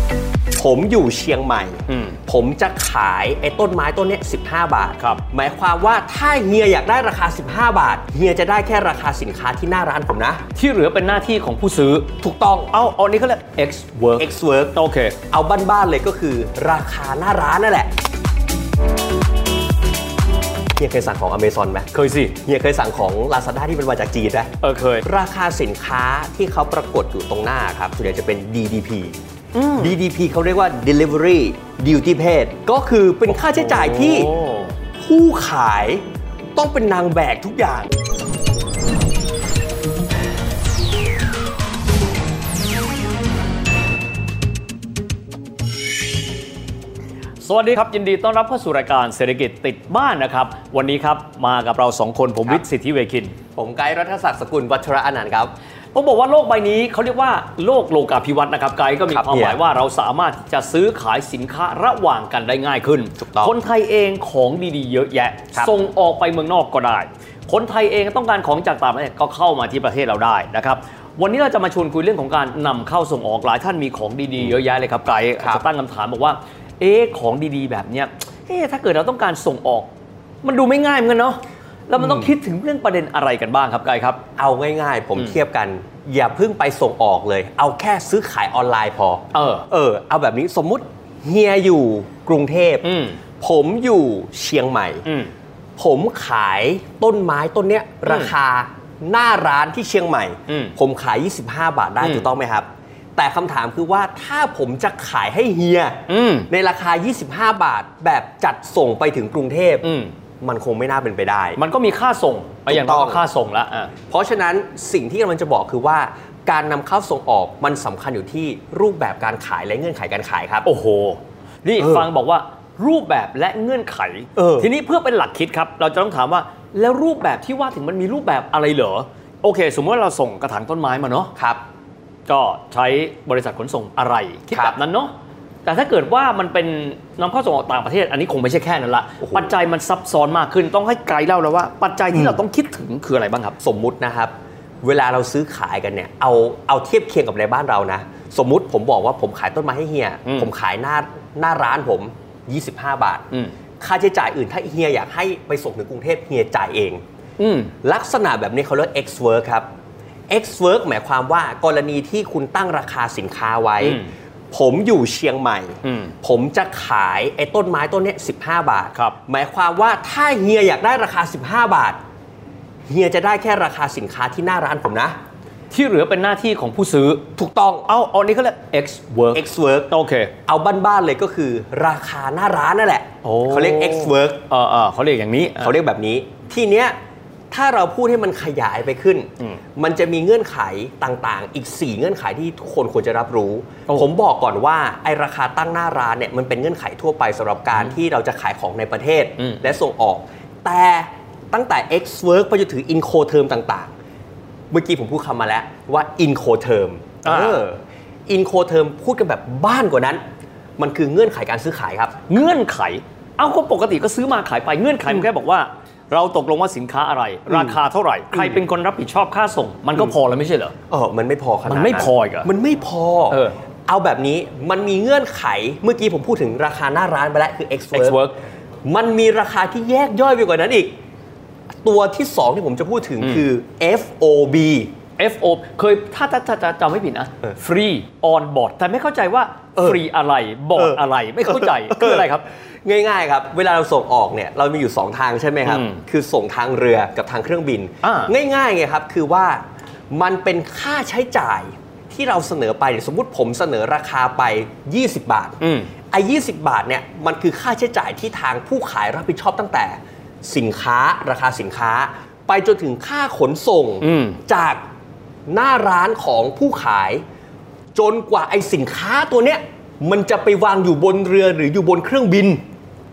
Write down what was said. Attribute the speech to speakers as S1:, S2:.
S1: ผมอยู่เชียงใหม่ ผมจะขายไอ้ต้นไม้ต้นเนี้ย15 บาท
S2: ครับ
S1: หมายความว่าถ้าเฮียอยากได้ราคา 15 บาท เฮียจะได้แค่ราคาสินค้าที่หน้าร้านผมนะ
S2: ที่เหลือเป็นหน้าที่ของผู้ซื้อ
S1: ถูกต้อง
S2: เอาอันนี้เขาเรียก X work
S1: X work
S2: โอเค
S1: เอาบ้านๆเลยก็คือราคาหน้าร้านนั่นแหละ เฮียเคยสั่งของ Amazon ไหม
S2: เคยสิ
S1: เฮียเคยสั่งของ Lazada ที่เป็นมาจากจีนไหม
S2: เออเคย
S1: ราคาสินค้าที่เขาปรากฏอยู่ตรงหน้าครับส่วนใหญ่จะเป็น DDP DDP เขาเรียกว่า delivery duty paid ก็คือเป็นค่าใช้จ่ายที่
S2: โอ้
S1: ผู้ขายต้องเป็นนางแบกทุกอย่าง
S2: สวัสดีครับ ยินดีต้อนรับเข้าสู่รายการเศรษฐกิจติดบ้านนะครับ วันนี้ครับมากับเราสองคนผม
S1: ครับ
S2: วิทย์สิทธิเวคิน
S1: ผมไกด์รัฐศักดิ์สกุลวัชระอนันต์ครับ
S2: ผมบอกว่าโลกใบนี้เขาเรียกว่าโลกโลกาภิวัตน์นะครับไกด์ก็มี
S1: ครับ
S2: ความหมาย
S1: เนี่ย
S2: ว่าเราสามารถที่จะซื้อขายสินค้าระหว่างกันได้ง่ายขึ้น
S1: ถูกต้อง
S2: คนไทยเองของดีๆ เยอะแยะ
S1: ครับ
S2: ส่งออกไปเมืองนอกก็ได้ คนไทยเองต้องการของจากต่างประเทศก็เข้ามาที่ประเทศเราได้นะครับ วันนี้เราจะมาชวนคุยเรื่องของการนำเข้าส่งออกหลายท่านมีของดีๆ เยอะแยะเลยครับไกด์จะตั้งคำถามบอกว่า เอ๊ะของดีๆ แบบเนี้ยเอ๊ะถ้าเกิดเราต้องการส่งออก มันดูไม่ง่ายเหมือนกันเนาะแล้วมันต้องคิดถึงเรื่องประเด็นอะไรกันบ้างครับไกด์ครับ
S1: เอาง่ายๆ ผมเทียบกัน อย่าเพิ่งไปส่งออกเลย เอาแค่ซื้อขายออนไลน์พอ
S2: เออ
S1: เออ เอาแบบนี้สมมุติเฮียอยู่กรุงเทพ
S2: อืม
S1: ผมอยู่เชียงใหม่
S2: อืม
S1: ผมขายต้นไม้ต้นเนี้ยราคาหน้าร้านที่เชียงใหม่
S2: อืม
S1: ผมขาย 25 บาทได้
S2: อืม
S1: ถูกต้องไหมครับ แต่คำถามคือว่าถ้าผมจะขายให้เฮีย
S2: อืม
S1: ในราคา 25 บาทแบบจัดส่งไปถึงกรุงเทพ
S2: อืม
S1: มันคงไม่น่าเป็นไปได้
S2: มันก็มีค่าส่งอะอย่างน้อย
S1: ถูกต้
S2: ก็
S1: อง
S2: ค่าส่งละอ่ะ
S1: เพราะฉะนั้นสิ่งที่กำลังจะบอกคือว่าการนำเข้าส่งออกมันสำคัญอยู่ที่รูปแบบการขายและเงื่อนไขการขายครับ
S2: โอ้โห นี่
S1: เออ
S2: ฟังบอกว่ารูปแบบและเงื่อนไข
S1: เออ
S2: ทีนี้เพื่อเป็นหลักคิดครับ เราจะต้องถามว่าแล้วรูปแบบที่ว่าถึงมันมีรูปแบบอะไรเหรอ โอเค สมมติว่าเราส่งกระถางต้นไม้มาเนาะ
S1: ครับ
S2: ก็ใช้บริษัทขนส่งอะไรคิด
S1: ครับ
S2: แบบนั้นเนาะ แต่ถ้าเกิดว่ามันเป็นนำเข้าส่งออกต่างประเทศ อันนี้คงไม่ใช่แค่นั้นละ
S1: โอ้โห
S2: ปัจจัยมันซับซ้อนมากขึ้น ต้องให้ไกด์เล่าแล้วว่า ปัจจัยที่เราต้องคิดถึงคืออะไรบ้างครับ
S1: สมมุตินะครับ เวลาเราซื้อขายกันเนี่ยเอาเอาเทียบเคียงกับในบ้านเรานะ สมมุติผมบอกว่าผมขายต้นไม้ให้เฮีย
S2: อืม
S1: ผมขายหน้าหน้าร้านผม 25 บาท
S2: อืม
S1: ค่าใช้จ่ายอื่นถ้าเฮียอยากให้ไปส่งถึงกรุงเทพเฮียจ่ายเอง
S2: อืม
S1: ลักษณะแบบนี้เขาเรียก X work ครับ X work หมายความว่ากรณีที่คุณตั้งราคาสินค้าไว้
S2: อืม
S1: ผมอยู่เชียงใหม่
S2: อืม
S1: ผมจะขายไอ้ต้นไม้ต้นเนี้ย15 บาท
S2: ครับ
S1: หมายความว่าถ้าเฮียอยากได้ราคา 15 บาท เฮียจะได้แค่ราคาสินค้าที่หน้าร้านผมนะ
S2: ที่เหลือเป็นหน้าที่ของผู้ซื้อ
S1: ถูกต้อง
S2: เอาอันนี้เขาเรียก X work
S1: X work
S2: โอเค
S1: เอาบ้านๆเลยก็คือราคาหน้าร้านนั่นแหละ
S2: โอ้
S1: เขาเรียก X work
S2: เออเออเขาเรียกอย่างนี้
S1: เขาเรียกแบบนี้ ทีเนี้ยถ้าเราพูดให้มันขยายไปขึ้น
S2: อืม
S1: มันจะมีเงื่อนไขต่างๆ อีก 4 เงื่อนไขที่ทุกคนควรจะรับรู้
S2: โอ้
S1: ผมบอกก่อนว่าไอราคาตั้งหน้าร้านเนี่ยมันเป็นเงื่อนไขทั่วไปสำหรับการที่เราจะขายของในประเทศและส่งออก แต่ตั้งแต่ X work ไปจนถึง Inco term ต่างๆ เมื่อกี้ผมพูดคำมาแล้วว่า Inco term เออ Inco term พูดกันแบบบ้านกว่านั้น มันคือเงื่อนไขการซื้อขายครับ
S2: เงื่อนไข เอาก็ปกติก็ซื้อมาขายไปเงื่อนไขมันแค่บอกว่า เราตกลงว่าสินค้าอะไร ราคาเท่าไหร่ ใครเป็นคนรับผิดชอบค่าส่ง มันก็พอแล้วไม่ใช่เหรอ
S1: เออมันไม่พอขนาด
S2: มันไม่พออีกเหรอ
S1: มันไม่พอ
S2: เออ
S1: เอาแบบนี้มันมีเงื่อนไข เมื่อกี้ผมพูดถึงราคาหน้าร้านไปแล้วคือ X
S2: X work
S1: มันมีราคาที่แยกย่อยไปกว่านั้นอีก ตัวที่ 2 ที่ผมจะพูดถึงคือ FOB
S2: FO เคยถ้าถ้าถ้าถ้าจำไม่ผิดนะ
S1: เออ
S2: free on board แต่ไม่เข้าใจว่า
S1: เออ
S2: free อะไร บอร์ด
S1: เอออ
S2: อะไร ไม่เข้าใจคืออะไรครับ
S1: ง่ายๆครับ เวลาเราส่งออกเนี่ยเรามีอยู่ 2 ทางใช่ไหมครับ
S2: อืม
S1: คือส่งทางเรือกับทางเครื่องบิน
S2: อ่า
S1: ง่ายๆไงครับ คือว่ามันเป็นค่าใช้จ่ายที่เราเสนอไปเนี่ยสมมติผมเสนอราคาไป 20 บาท
S2: อืม
S1: ไอ้ยีบาทเนี่ยมันคือค่าใช้จ่ายที่ทางผู้ขายรับผิดชอบตั้งแต่สินค้าราคาสินค้า ไปจนถึงค่าขนส่ง
S2: อืม
S1: จากหน้าร้านของผู้ขาย จนกว่าไอสินค้าตัวเนี้ยมันจะไปวางอยู่บนเรือหรืออยู่บนเครื่องบิน